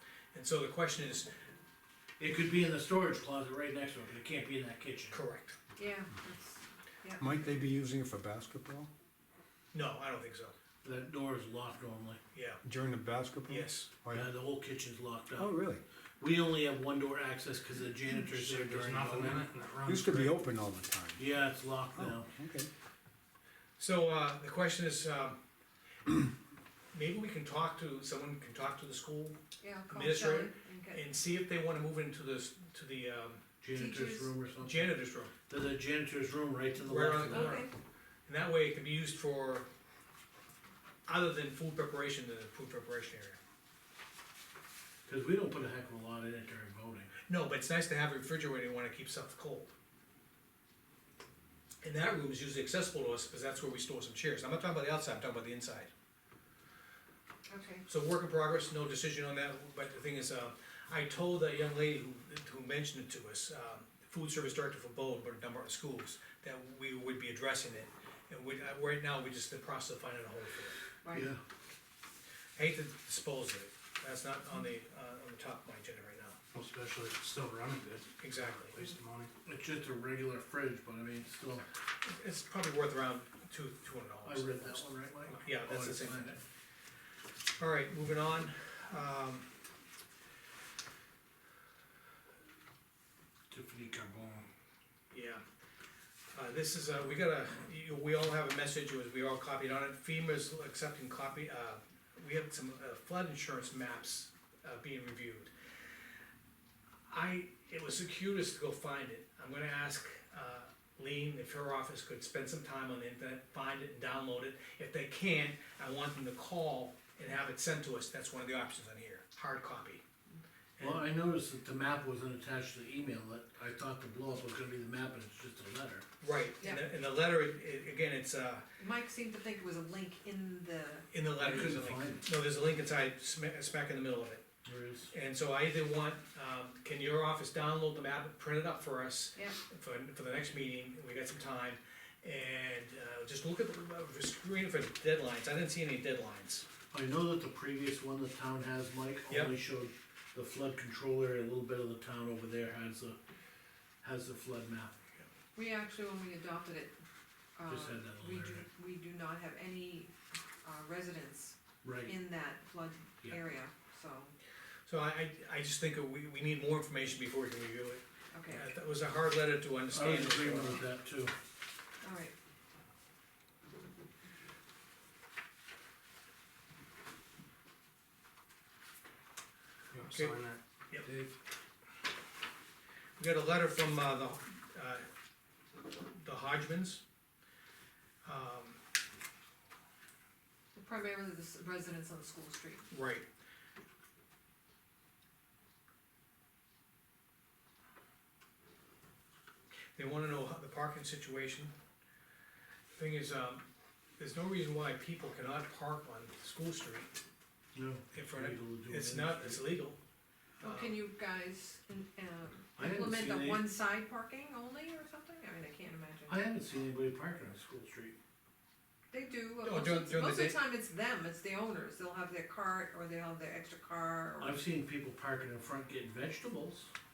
And so the question is, it could be in the storage closet right next to it, but it can't be in that kitchen. correct, Yeah, that's, yeah. Might they be using it for basketball, no, I don't think so, That door is locked normally, yeah, during the basketball? yes, Oh, yeah. yeah, the whole kitchen's locked Oh, up. really? We only have one door access, cause the janitor's there There's during the nothing in it morning. and it runs. Used to be great. open all the time. Yeah, it's locked Oh. now. Okay. so, uh, the question is, um. Maybe we can talk to, someone can talk to the school Yeah, I'll call Shelley Administrator and get, and see if they wanna move into this, to the, um, Janitor's Teachers. room or something. janitor's room. There's a janitor's room right to the Right left on of the that. okay, And that way it can be used for, other than food preparation, the food preparation area. Cause we don't put a heck of a lot in it during voting. No, but it's nice to have a refrigerator, you wanna keep stuff cold. And that room is usually accessible to us, because that's where we store some chairs, I'm not talking about the outside, I'm talking about the inside. uh, okay, So work in progress, no decision on that, but the thing is, uh, I told that young lady who, who mentioned it to us, um, food service director for Bowden, but a number of schools, that we would be addressing it. And we, uh, right now, we're just in the process of finding a home for it. right. Hate to dispose of it, that's not on the, uh, on the top of my agenda right now, Well, Especially if it's still running good, exactly. waste of money. It's just a regular fridge, but I mean, it's still, It's probably worth around two, two I hundred dollars. read that one right, Mike? Yeah, Oh, that's I the same find thing. it. All right, moving on, um, Tiffany Carbone. yeah. Uh, this is, uh, we got a, you, we all have a message, it was, we all copied on it, FEMA's accepting copy, uh, we have some uh, flood insurance maps, uh, being reviewed. I, it was the cutest to go find it, I'm gonna ask, uh, Lean if her office could spend some time on the internet, find it and download it. If they can't, I want them to call and have it sent to us, that's one of the options on here, hard copy. Well, I noticed that the map wasn't attached to the email, that I thought the blow up was gonna be the map, and it's just a letter. Right, and the, and the letter, it, it- again, it's, uh, Mike seemed to think it was a link in the, in the letter, there's a couldn't link. find No, there's a link inside, smack, smack in the middle of it. There is, And so I either want, um, can your office download the map, print it up for us yeah, for, for the next meeting, we got some time. And, uh, just look at, the uh, screen for deadlines, I didn't see any deadlines. I know that the previous one the town has, Mike, Yep. only showed the flood control area, a little bit of the town over there has the, has the flood map. we actually, when we adopted it, uh, Just had that on we there, do, we do not have any, uh, residents Right, in that flood Yeah. area, so, So I, I, I just think that we, we need more information before we can review it. okay, Uh, That was a hard letter to I understand. was agreeing with that too. all right. You know, Okay. sign that. Yep. Dave, We got a letter from, uh, the, uh, the Hodgmans. Um, Primarily the s- residents on School Street, Right. They wanna know how the parking situation. Thing is, um, there's no reason why people cannot park on School Street. No. If we're not- legal to do it It's in the not, street. it's illegal. well, Uh, can you guys, um, I haven't implement seen the any- one side parking only or something, I mean, I can't imagine. I haven't seen anybody parking on School Street. They do, Oh, uh, most during- of, during the most of the day? time it's them, it's the owners, they'll have their cart, or they'll have their extra car, or, I've seen people parking in front getting vegetables.